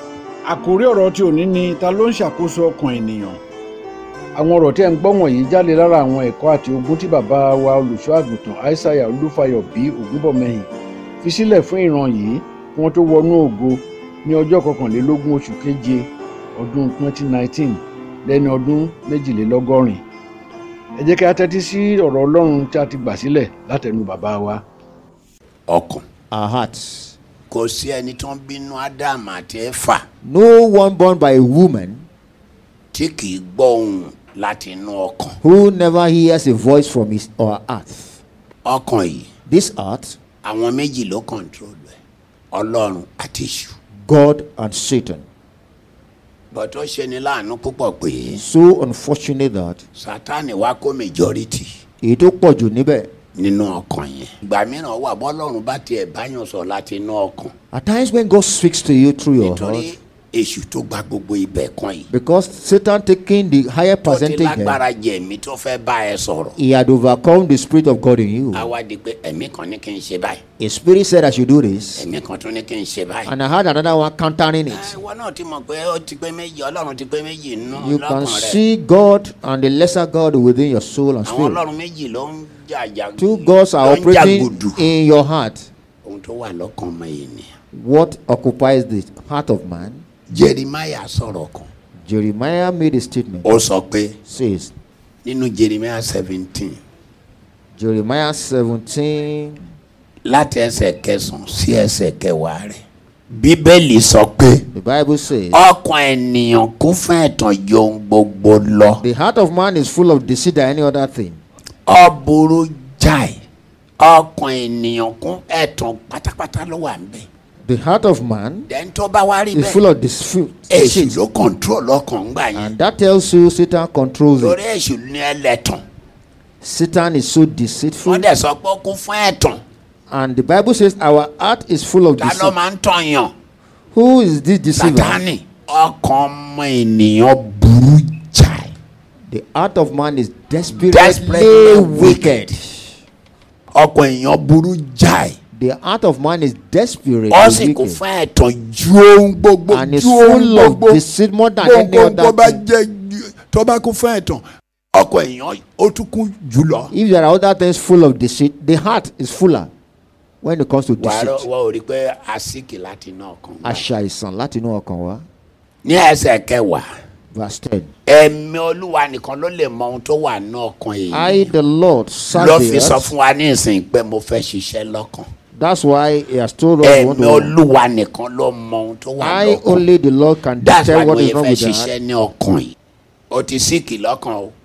àkórí ọ̀rọ̀ tí òní ni ta ló ń ṣàkóso ọkàn ènìyàn. àwọn ọ̀rọ̀ tí ẹ̀ ń gbọ́ wọ̀nyí jáde lára àwọn ẹ̀kọ́ àti ogun tí bàbá wa olùṣọ́ àgùntàn aishaiya olúfayọ bí ògúnbọ̀mẹ́hìn fi sílẹ̀ fún ìran yìí kí wọ́n tó wọnú ògo ní ọjọ́ kọkànlélógún oṣù keje ọdún 2019 lẹ́ni ọdún méjìlélọ́gọ́rin ẹ jẹ́ kí a tẹ́tí sí ọ̀rọ̀ ọlọ́run tí a ti gbà sílẹ̀ látẹnu bàbá wa. ọkàn our hearts. kò sí ẹni tó ń bínú ádámù àti ẹfà No one born by a woman tí kì í gbọ́ ohùn láti inú ọkàn who never hears a voice from his or her heart. ọkàn yìí This heart, àwọn méjì ló kọńtrólù ẹ ọlọ́run àti èṣù God and Satan. bọtọ ṣeni láàánú púpọ̀ pé So unfortunate that sátani wá kó majority èyí tó pọ̀ jù níbẹ̀. nínú ọkàn yẹn ìgbà mìíràn wà bọ́lọ́run bá tiẹ̀ báyàn sọ láti inú ọkàn At times when God speaks to you through your nítorí heart, èṣù tó gba gbogbo ibẹ̀ kan yìí because Satan taking the higher tó ti percentage, here, lágbára jẹ̀mí tó fẹ́ bá ẹ sọ̀rọ̀ he had overcome the spirit of God in you. àwa di pé ẹ̀mí kan ní kí n ṣe báyìí A spirit said I should do this, ẹ̀mí kan tún ní kí n ṣe báyìí. and I had another one countering Ẹ, it. Ah, ìwọ náà ti mọ̀ pé ó ti pé méjì ọlọ́run ti pé méjì nínú You can lọ́kàn rẹ̀ see God and the lesser God within your soul and àwọn spirit. ọlọ́run méjì ló ń jàjà Two gods are ló ń operating jàgùdù. in your heart. ohun tó wà lọ́kàn ọmọ ènìyàn. What occupies the heart of man? Jeremiah sọ̀rọ̀ kan Jeremiah made a statement. ó sọ pé Says nínú Jeremiah seventeen Jeremiah 17, láti ẹsẹ̀ kẹsàn-án sí ẹsẹ̀ kẹwàá rẹ̀ bíbélì sọ pé the Bible says, ọkàn ènìyàn kún fún ẹ̀tàn ju ohun gbogbo lọ The heart of man is full of deceit and any other thing. ọ burú jáì ọkàn ènìyàn kún ẹ̀tàn pátápátá ló wà ń bẹ̀ The heart of man dẹ́ńtọ́ bá wá rí is bẹ́ẹ̀. full of deceit. èṣù ló control ọkàn gbà yẹn And that tells you Satan controls it. lórí èṣù ní ẹlẹ́tàn Satan is so wọ́n deceitful. dẹ̀ sọ pé ó kún fún ẹ̀tàn And the Bible says, Our heart is full of ta ló deceit. máa ń tàn yàn Who is this deceiver? sátani ọkàn ọmọ ènìyàn burú jáì The heart of man is desperately Desperately wicked. ọkàn èèyàn burú jáì The heart of man is desperately ó sì kún wicked. fún ẹ̀tàn ju ohun gbogbo And is ju ohun full of gbogbo deceit more than any gbogbo tó other bá thing. jẹ́ ju- tó bá kún fún ẹ̀tàn ọkàn èèyàn ó tún kún jùlọ. If there are other things full of deceit, the heart is fuller when it comes to wàá deceit. wà ó rí i pé àsìkì láti iná ọkàn gbà. Aṣàìsàn láti inú ọkàn wa. ní ẹsẹ̀ kẹwàá. Verse 10. ẹ̀mí olúwa nìkan ló lè mọ ohun tó wà ní ọkàn èyí I, the Lord, serve ló fi the sọ earth. fún wa ní ìsìn pé mo fẹ́ ṣiṣẹ́ lọ́kàn That's why he has told us what ẹ̀mí to do. olúwa nìkan ló mọ ohun tó wà I, lọ́kàn only the Lord, can that's why tell mo what is yẹ wrong fẹ́ with the heart. ṣiṣẹ́ ní ọkàn yìí o ti síkì lọ́kàn o